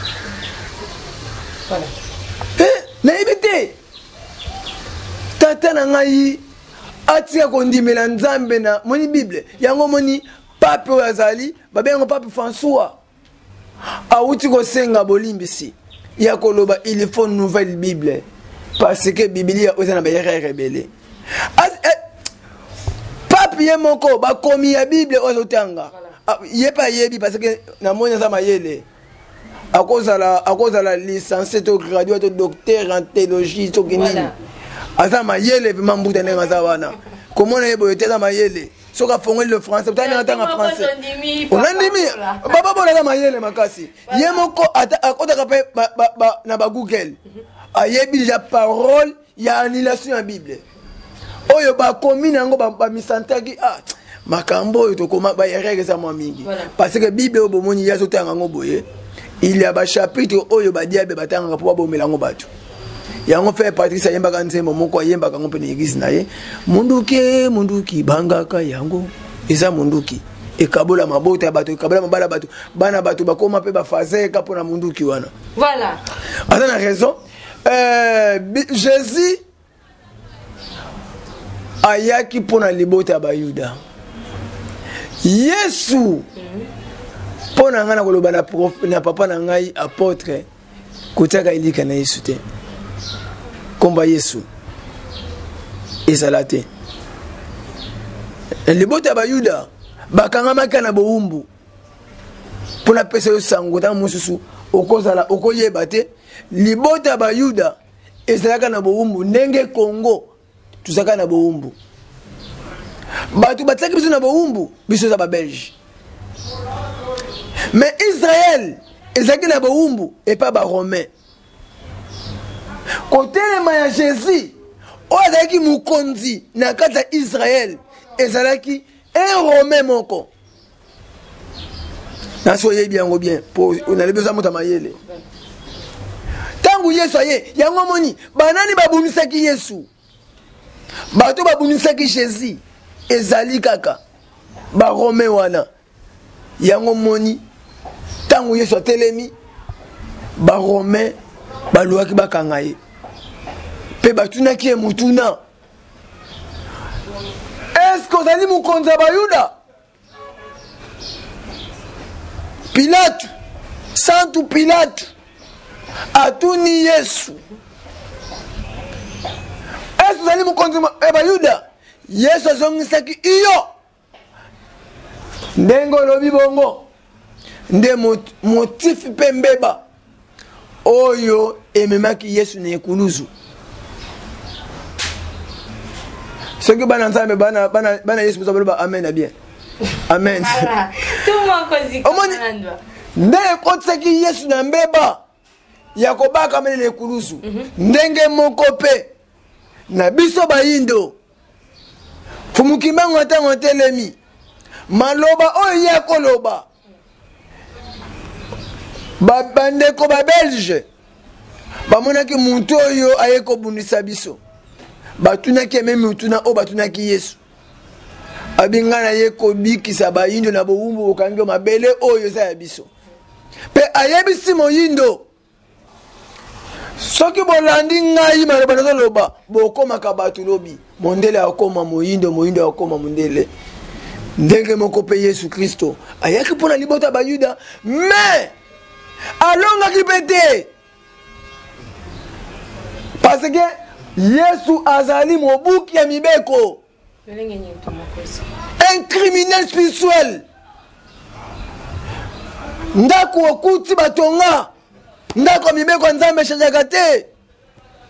eh, nayebi te tata na ngai atika kondimela nzambe na moni bible yango moni pape oyo azali babenga yango pape françois awuti kosenga bolimbisi ya koloba il faut nouvelle bible parce que bibilia oyo eza na baerreur ebele eh, pape ye moko bakomi ya bible oyo azotanga ah, ye mpe ayebi parce que namoni aza mayele akozala akozala licencie to graduat to docteur en théologie soki nini aza mayele vraimen mbuta ndenge aza wana komona ye boye te aza mayele soki afongoli le français otali ndenge atanga français onandimi baba bolaka mayele makasi ye moko akotaka mpe na bagoogle mhm. ayebi deja parole ya annulation ya bible oyo bakomi na yango bamisantaki ah, makambo oyo tokoma baerreur eza mwa mingi parce que bible oyo bomoni ye azotanga yango boye il ya bachapitre oyo badiable batangaka mpo babomela yango bato yango fe patrice ayembaka nzembo moko ayembaka yango mpe na eglise na ye munduki e, munduki bangaka yango eza munduki ekabola mabota ya bato ekabola mabala bato bana bato bakoma mpe bafazeka mpo na munduki wana voilà aza na raison euh, jésus ayaki mpo na libota ya bayuda yesu mpo na ngai na koloba na papa na ngai apotre kotiaka elika na yesu te komba yesu ezala te libota ya bayuda bakangamaki na bowumbu mpo napesa yo sango ntango mosusu okozala okoyeba te libota ya bayuda ezalaka na bowumbu ndenge congo tozalaka na bowumbu bato batiaki biso na bowumbu biso eza babelge me israele ezalaki na bowumbu epai baromain kotelema ya jésus oyo azalaki mokonzi na kati ya israele ezalaki un romain moko nasi oyebi yango bien po nalebi oza moto ya mayele ntango yesu aye yango omoni banani babumisaki yesu bato babumisaki jésus ezali kaka barome wana yango omoni ntango yesu atelemi barome balukaki bakanga ye mpe batunaki ye motuna eske ozali mokonzi ya bayuda Pilatu, Santu Pilatu atuni Yesu, Yesu ozali mokonzi ya eh, Bayuda? Yesu azongisaki iyo. Ndenge olobi bongo nde motifi mpe mbeba oyo ememaki yesu na ekuluzu soki bana nzambe bana, bana, bana yesu boza baloba amen na bien amen omoni nde ekotisaki yesu na mbeba ya kobaka mene na ekulusu mm -hmm. ndenge moko mpe na biso bayindo fumu kimbangu ntango atelemi maloba oyo ye akoloba bandeko ba babelge bamonaki motu oyo aye kobundisa biso batunaki eme mituna oyo batunaki yesu abinga na ye kobikisa bayindo na bowumbu bokangi yo mabele oyo eza ya biso mpe ayebisi moyindo soki bolandi ngai maloba nazoloba bokomaka bato lobi mondele akoma moyindo moyindo akoma mondele ndenge moko mpe yesu kristo ayaki mpo na libota ya bayuda me alongaki mpe te parce que yesu azali mobuki ya mibeko un criminel spirituel ndako okuti batonga ndako ya mibeko ya nzambe echangeaka te